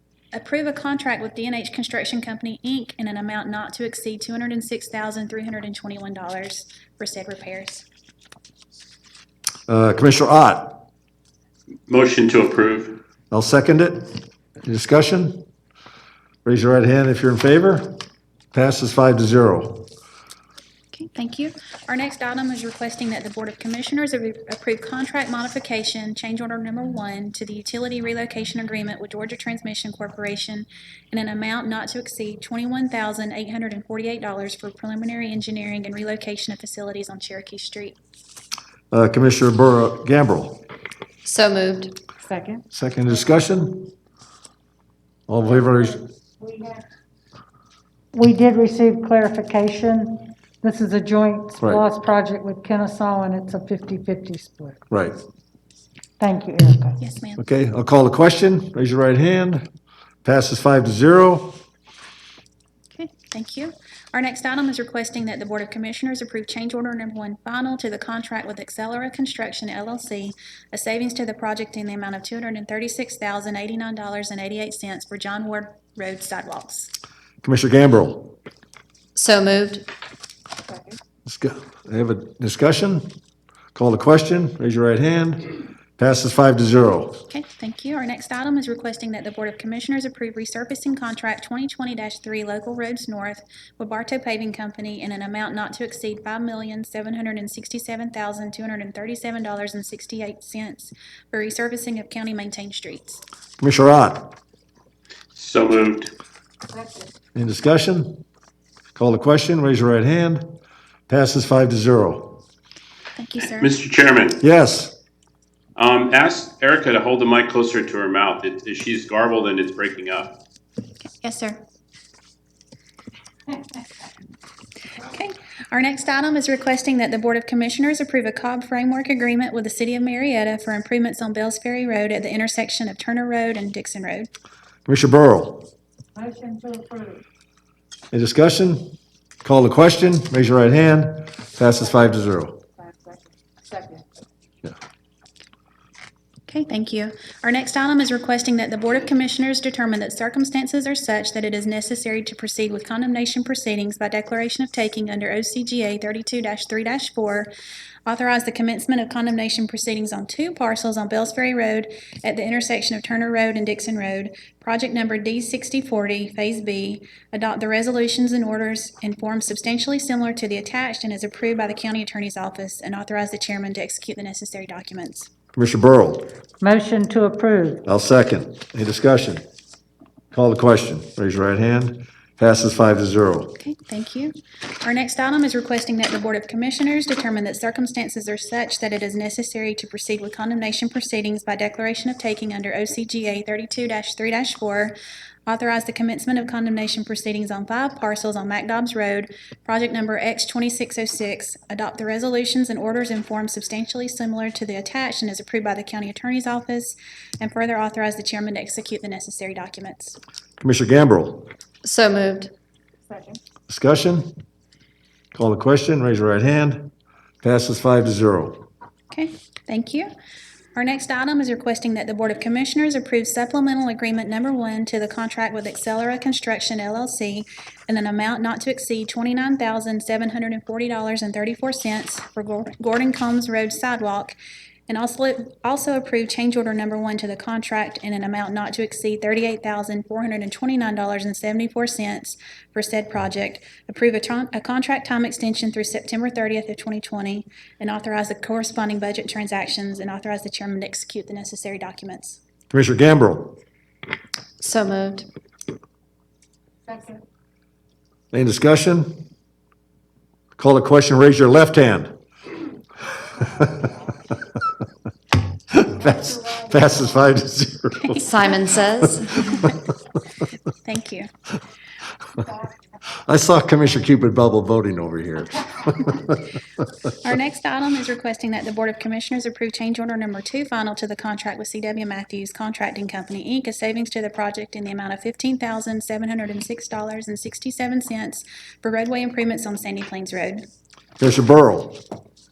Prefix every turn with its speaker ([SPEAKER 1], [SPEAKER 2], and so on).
[SPEAKER 1] approve a contract with DNH Construction Company, Inc. in an amount not to exceed two hundred and six thousand, three hundred and twenty-one dollars for said repairs.
[SPEAKER 2] Uh, Commissioner Ott,
[SPEAKER 3] Motion to approve.
[SPEAKER 2] I'll second it. Any discussion? Raise your right hand if you're in favor. Passes five to zero.
[SPEAKER 1] Okay, thank you. Our next item is requesting that the Board of Commissioners approve contract modification, change order number one, to the utility relocation agreement with Georgia Transmission Corporation in an amount not to exceed twenty-one thousand eight hundred and forty-eight dollars for preliminary engineering and relocation of facilities on Cherokee Street.
[SPEAKER 2] Uh, Commissioner Burrow, Gambrel,
[SPEAKER 4] So moved.
[SPEAKER 5] Second.
[SPEAKER 2] second discussion? All in favor,
[SPEAKER 5] We did receive clarification. This is a joint SPOS project with Kennesaw, and it's a 50-50 split.
[SPEAKER 2] right.
[SPEAKER 5] Thank you, Erica.
[SPEAKER 1] Yes, ma'am.
[SPEAKER 2] Okay, I'll call the question. Raise your right hand. Passes five to zero.
[SPEAKER 1] Okay, thank you. Our next item is requesting that the Board of Commissioners approve change order number one final to the contract with Accelera Construction LLC, a savings to the project in the amount of two hundred and thirty-six thousand eighty-nine dollars and eighty-eight cents for John Ward Road sidewalks.
[SPEAKER 2] Commissioner Gambrel,
[SPEAKER 4] So moved.
[SPEAKER 2] let's go. Have a discussion? Call the question. Raise your right hand. Passes five to zero.
[SPEAKER 1] Okay, thank you. Our next item is requesting that the Board of Commissioners approve resurfacing contract twenty twenty three Local Roads North with Bartow Paving Company in an amount not to exceed five million, seven hundred and sixty-seven thousand, two hundred and thirty-seven dollars and sixty-eight cents for resurfacing of county-maintained streets.
[SPEAKER 2] Commissioner Ott,
[SPEAKER 3] So moved.
[SPEAKER 2] Any discussion? Call the question, raise your right hand. Passes five to zero.
[SPEAKER 1] Thank you, sir.
[SPEAKER 3] Mr. Chairman,
[SPEAKER 2] Yes,
[SPEAKER 3] um, ask Erica to hold the mic closer to her mouth. It, it- she's garbled and it's breaking up.
[SPEAKER 1] Yes, sir. Okay, our next item is requesting that the Board of Commissioners approve a Cobb Framework Agreement with the City of Marietta for improvements on Bells Ferry Road at the intersection of Turner Road and Dixon Road.
[SPEAKER 2] Commissioner Burrow.
[SPEAKER 5] Motion to approve.
[SPEAKER 2] Any discussion? Call the question, raise your right hand. Passes five to zero.
[SPEAKER 5] Second.
[SPEAKER 1] Okay, thank you. Our next item is requesting that the Board of Commissioners determine that circumstances are such that it is necessary to proceed with condemnation proceedings by declaration of taking under OCGA thirty-two three four. Authorize the commencement of condemnation proceedings on two parcels on Bells Ferry Road at the intersection of Turner Road and Dixon Road, project number D sixty forty, Phase B. Adopt the resolutions and orders in form substantially similar to the attached and is approved by the county attorney's office and authorize the chairman to execute the necessary documents.
[SPEAKER 2] Commissioner Burrow,
[SPEAKER 5] Motion to approve.
[SPEAKER 2] I'll second. Any discussion? Call the question, raise your right hand. Passes five to zero.
[SPEAKER 1] Okay, thank you. Our next item is requesting that the Board of Commissioners determine that circumstances are such that it is necessary to proceed with condemnation proceedings by declaration of taking under OCGA thirty-two three four. Authorize the commencement of condemnation proceedings on five parcels on McDobbs Road, project number X twenty-six oh six. Adopt the resolutions and orders in form substantially similar to the attached and is approved by the county attorney's office. And further authorize the chairman to execute the necessary documents.
[SPEAKER 2] Commissioner Gambrel,
[SPEAKER 4] So moved.
[SPEAKER 2] discussion? Call the question, raise your right hand. Passes five to zero.
[SPEAKER 1] Okay, thank you. Our next item is requesting that the Board of Commissioners approve supplemental agreement number one to the contract with Accelera Construction LLC in an amount not to exceed twenty-nine thousand, seven hundred and forty dollars and thirty-four cents for Gor- Gordon Combs Road sidewalk, and also, also approve change order number one to the contract in an amount not to exceed thirty-eight thousand, four hundred and twenty-nine dollars and seventy-four cents for said project. Approve a, tron- a contract time extension through September thirtieth of twenty twenty, and authorize the corresponding budget transactions, and authorize the chairman to execute the necessary documents.
[SPEAKER 2] Commissioner Gambrel,
[SPEAKER 4] So moved.
[SPEAKER 2] Any discussion? Call the question, raise your left hand. Pass- Passes five to zero.
[SPEAKER 4] Simon says.
[SPEAKER 1] Thank you.
[SPEAKER 2] I saw Commissioner Cupid bubble voting over here.
[SPEAKER 1] Our next item is requesting that the Board of Commissioners approve change order number two final to the contract with CW Matthews Contracting Company, Inc., a savings to the project in the amount of fifteen thousand, seven hundred and six dollars and sixty-seven cents for roadway improvements on Sandy Plains Road.
[SPEAKER 2] Commissioner Burrow?